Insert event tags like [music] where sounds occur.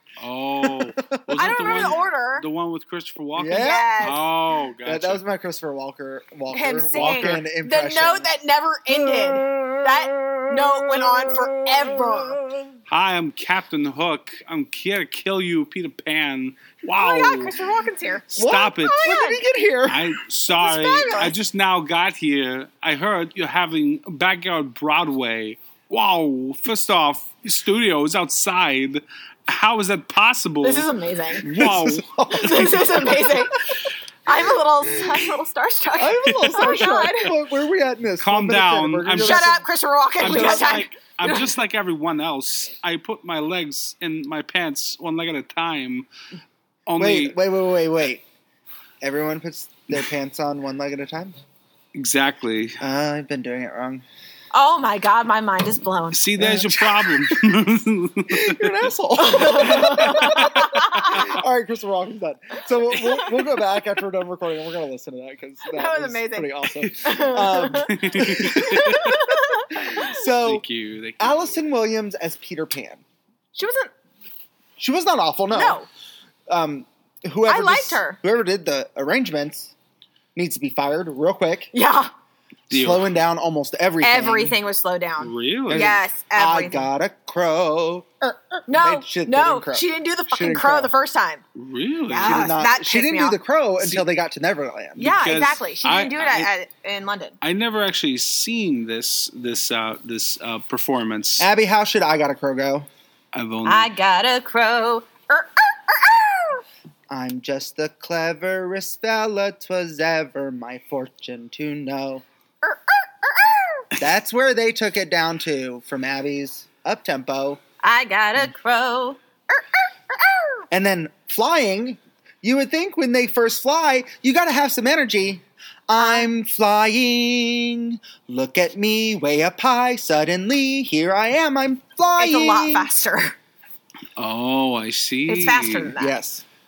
Oh, was I don't remember one, the order. The one with Christopher Walken. Yeah. Yes. Oh, gotcha. That, that was my Christopher Walker Walker Him singing. Walken the impression. note that never ended. That note went on forever. Hi, I'm Captain Hook. I'm here to kill you, Peter Pan. Wow. Oh my god, Christopher Oh Walken's here. Stop What? it. When did he get here? I sorry. fabulous. I just now got here. I heard you're having a backyard Broadway. Wow. First off, your studio is outside. How is that possible? This is amazing. [laughs] [laughs] wow. This is all- this is amazing. I'm a little, I'm a little [laughs] starstruck. I'm a little Oh my starstruck. God. Where- Where are we at in this? Calm Four minutes in, down. we're gonna I'm go Shut back up, Christopher Walken. [laughs] I'm we got just time. [laughs] like I'm just like everyone else. I put my legs in my pants one leg at a time. to- Only Wait, wait, wait, wait, wait. Everyone puts their pants on one leg at a time. exactly. Uh, I've been doing it wrong. Oh my god, my mind is [laughs] blown. See, there's [laughs] your problem. [laughs] [laughs] You're an [laughs] asshole. All right, Christopher Walken's done. So we'll, we'll, we'll go back after we're done recording and we're gonna listen to that because that, That was was amazing. pretty [laughs] awesome. Um, [laughs] [laughs] so Thank you. Thank you. Allison Williams as Peter Pan. she wasn't. She was not awful. No. No, Um, whoever I liked dis- her. Whoever did the arrangements needs to be fired real quick. yeah, Deal. Slowing down almost everything. everything was slowed down. Really? Yes, I everything. got a crow. Er, er. no, They- she- they no, didn't crow. she didn't do the fucking didn't crow, crow. the first time. Really? She Yeah. did Yes, not. that she pissed didn't me do off. the crow See- until they got to Neverland. Yeah, Because exactly. She I- didn't do it I- at, at, in London. I never actually seen this this uh, this uh, performance. Abby, how should I got a crow go? I've only I got a crow. Er, er, er, er. I'm just the cleverest fella 'twas ever my fortune to know. Er, er, er, er. That's where they took it down to from Abby's up tempo. I got a crow. Er, er, er, er. And then flying, you would think when they first fly, you got to have some energy. I'm flying. Look at me way up high. Suddenly, here I am. I'm flying. It's a lot faster. [laughs] oh, I see. It's faster than that. Yes.